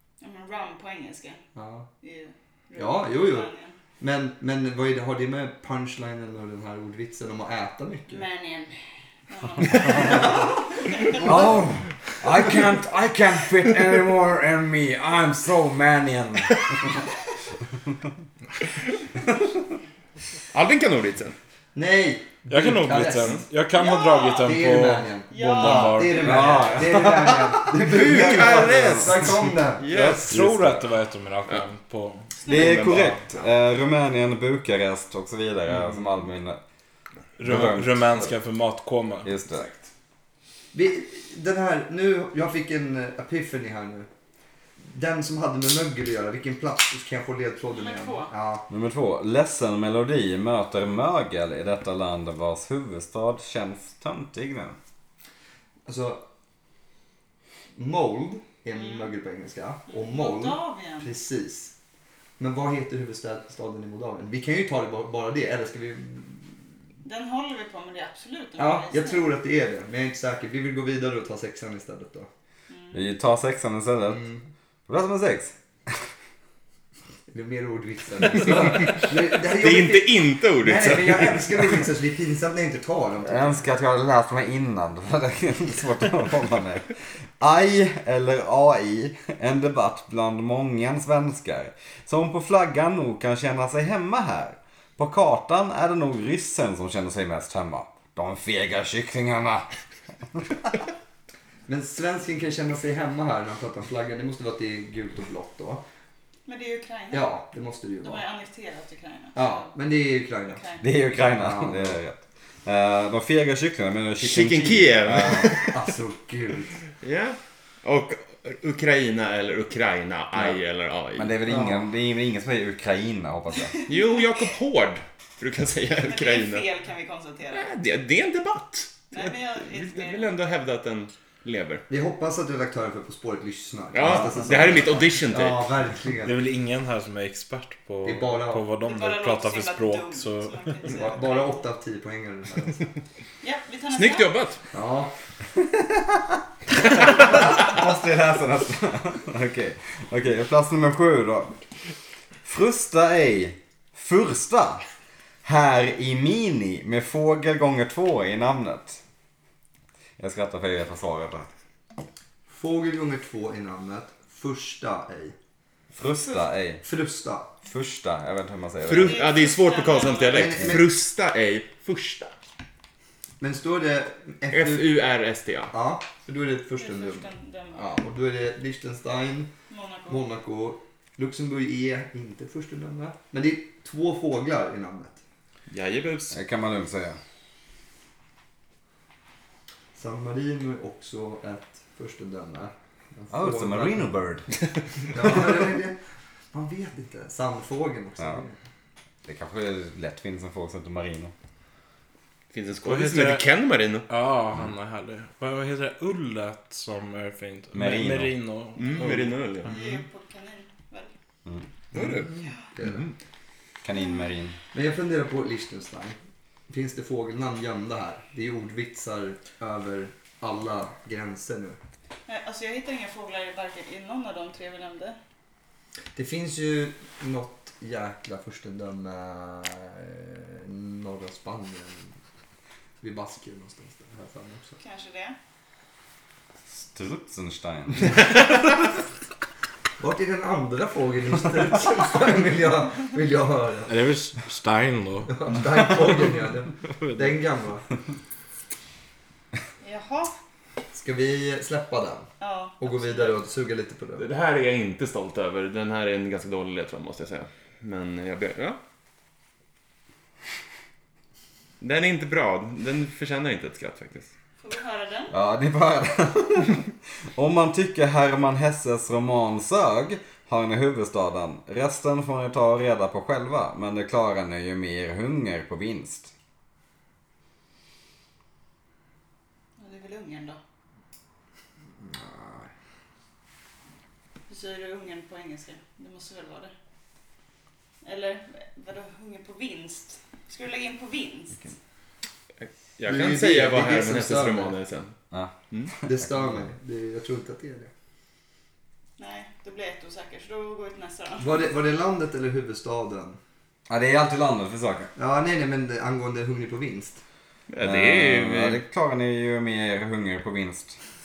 Ja, men rum på engelska. Ja. Det är ju rum. Ja, jo, jo. Rumänien. Men, men vad är det, har det med punchlinen och den här ordvitsen om att äta mycket? Rumänien. Ja. Oh, I can't, I can't fit anymore in me. I'm so manian. Albin kan ordvitsen. Nej! Jag kan du nog bli bäst. den. Jag kan ha Ja, dragit den det är på Rumänien. Ja, bonden Ja, bar. det är Rumänien. Det är Rumänien. Bukarest! Där kom den! Jag tror att det var ett av mina skämt på... Det är korrekt. Eh, Rumänien, Bukarest och så vidare Mm. som Albin. Rum, rumänska för matkoma. Just det. Vi, den här, nu, jag fick en eh, epiphany här nu. Den som hade med mögel att göra, vilken plats? Så kan jag få ledtråden Nummer igen. två. Ja. Nummer två. Ledsen melodi möter mögel i detta land vars huvudstad känns töntig nu. Alltså, mold är Mm. mögel på engelska. Och mold, Moldavien. precis. Men vad heter huvudstaden i Moldavien? Vi kan ju ta det bara, bara det, eller ska vi... Den håller vi på med. Det är absolut en Ja, bra jag gissning. tror att det är det, men jag är inte säker. Vi vill gå vidare och ta sexan istället då. Vi tar sexan istället. Mm. Plats nummer sex. Det är mer ordvitsar. Det, det, här Det är inte inte Nej, ordvitsen. men jag älskar ordvitsar så det är pinsamt när jag inte tar dem. Jag önskar att jag hade lärt mig innan. Det är svårt att hålla mig. AI eller AI, en debatt bland många svenskar. Som på flaggan nog kan känna sig hemma här. På kartan är det nog ryssen som känner sig mest hemma. De fega kycklingarna. Men svensken kan känna sig hemma här när han pratar om flaggan. Det måste vara att det är gult och blått då. Men det är Ukraina. Ja, det måste det ju De har vara. ju annekterat Ukraina. Ja, men det är Ukraina. Ukraina. Det är Ukraina, det är rätt. Eh, De fega kycklingarna menar du kyckling Chicken Kiev? Kiev. Alltså gud. Ja. Och Ukraina eller Ukraina, aj eller aj. Men det är väl ingen, det är väl ingen som säger Ukraina hoppas jag. Jo, Jakob Hård brukar säga Men det är Ukraina. fel kan vi konstatera. Nej, Det, det är en debatt. Nej, men jag är inte Jag vill ändå hävda att den lever. Vi hoppas att redaktören för På spåret lyssnar. Ja, Nästa säsong. det här är mitt audition typ. tape. Ja, verkligen. Det är väl ingen här som är expert på, Det är bara- på vad Det de bara låter pratar så för himla språk. dumt, liksom. Så... man kan inte Bara- säga. Bara 8 av 10 poäng. Ja, vi tar nästa. Snyggt jobbat! alltså. Ja. Måste jag läsa nästa? Okej, Okej, plats nummer sju då. Frusta ej, fursta. Här i mini med fågel gånger två i namnet. Jag skrattar för er för svaret. Fågel gånger två i namnet. Första ej. Frusta ej. Frusta. Första, jag vet inte hur man säger det. Fru- ja, det är svårt på Karlssons Men- dialekt. men- Frusta ej. Första. Men står det F- F-U-R-S-T-A. Ja, för då är det Det är furstendöme. försten, den var Ja, och då är det Liechtenstein, Monaco. Monaco, Luxemburg är inte furstendöme. Men det är två fåglar i namnet. Jajebus. Det kan man lugnt säga. San Marino är också ett furstendöme. En Oh, it's a fågel- merino bird. Ja, men det- det- Man vet inte. Sandfågeln också. Ja. Det kanske lätt finns en fågel som heter marino. Det finns en Vad skådis som heter heter Ken Marino. Ja, han är härlig. Vad vad heter det? Ullet som är fint? Merino. Merino. Mm, Ull. Marino Ull, ja. Det är ju på kanin, väl? Hör du? Mm. Det är det. Mm. Kaninmarin. Men jag funderar på Liechtenstein. Finns det fågelnamn gömda här? Det är ordvitsar över alla gränser nu. Nej, Alltså jag hittar inga fåglar i varken i någon av de tre vi nämnde. Det finns ju något jäkla furstendöme eh, norra Spanien. Vid Baskien någonstans där här framme också. Kanske det. Strutsenstein. Vart är den andra fågeln i Liechtenstein vill jag, vill jag höra. Är det väl Stein då? Dagfågeln ja, den, den gamla. Jaha. Ska vi släppa den Ja. och gå vidare och suga lite på den? Det här är jag inte stolt över. Den här är en ganska dålig ledtråd måste jag säga. Men jag ber... Ja. Den är inte bra. Den förtjänar inte ett skratt faktiskt. Får vi höra den? Ja, det är bara... Om man tycker Herman Hesses roman sög har ni huvudstaden. Resten får ni ta reda på själva, men det klarar ni ju med er hunger på vinst. Ja, det är väl Ungern då? Hur säger du Ungern på engelska? Det måste väl vara det? Eller vadå Ungern på vinst? Ska du lägga in på vinst? Jag Det kan är det- säga det är vad det Herman som Hesses stör mig. roman är sen. Ja. Det stör mig. Det, jag tror inte att det är det. Nej, då blir jag jätteosäker så då går vi till nästa då. Var det, var det landet eller huvudstaden? ja, det är alltid landet för saker. Ja, nej, nej, men det, angående hungrig på vinst. Ja, det är ju... Eh, Ja, det klarar ni ju med er hunger på vinst.